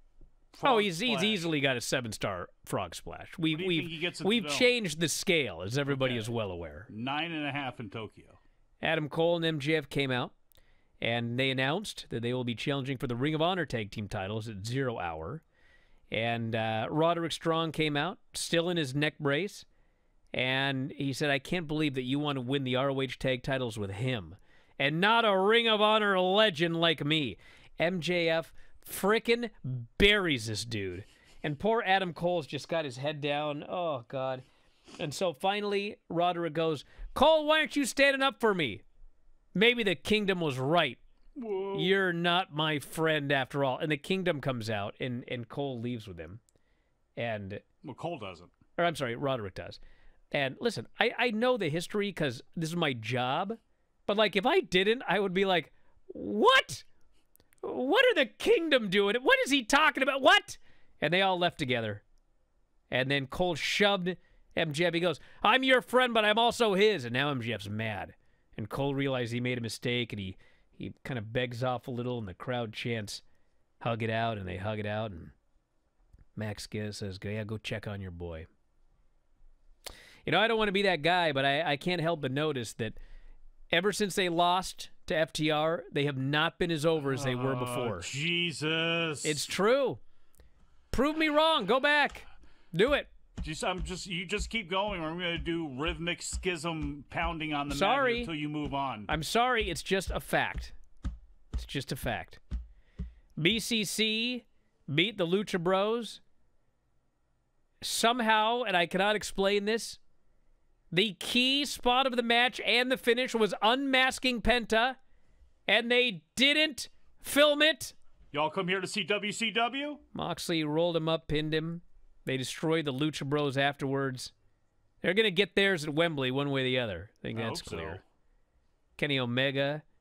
Oh, he's he's splash. easily got a seven star frog splash. We What do you we've think he gets at we've changed the scale, as everybody Okay. is well aware. nine and a half in Tokyo. Adam Cole and MJF came out, and they announced that they will be challenging for the Ring of Honor tag team titles at Zero Hour. And uh, Roderick Strong came out, still in his neck brace, and he said, I can't believe that you want to win the ROH tag titles with him and not a Ring of Honor legend like me. MJF frickin' buries this dude. And poor Adam Cole's just got his head down. Oh, God. And so finally, Roderick goes, Cole, why aren't you standing up for me? Maybe the kingdom was right. Whoa. You're not my friend after all. And the kingdom comes out, and, and Cole leaves with him. And, Well, Cole doesn't. or I'm sorry, Roderick does. And listen, I, I know the history because this is my job. But like, if I didn't, I would be like, what? What are the kingdom doing? What is he talking about? What? And they all left together. And then Cole shoved MJF. He goes, I'm your friend, but I'm also his. And now MJF's mad. And Cole realizes he made a mistake and he, he kind of begs off a little, and the crowd chants, hug it out, and they hug it out. And Max Giz says, go, yeah, go check on your boy. You know, I don't want to be that guy, but I, I can't help but notice that ever since they lost to FTR, they have not been as over as they were Oh, before. Jesus. It's true. Prove me wrong. Go back. Do it. Just, I'm just you just keep going. I'm going to do rhythmic schism pounding on the mat Sorry. until you move on. I'm sorry. It's just a fact. It's just a fact. BCC beat the Lucha Bros. Somehow, and I cannot explain this, the key spot of the match and the finish was unmasking Penta, and they didn't film it. Y'all come here to see WCW? Moxley rolled him up, pinned him. They destroyed the Lucha Bros afterwards. They're going to get theirs at Wembley one way or the other. I think I that's hope so. clear. Kenny Omega,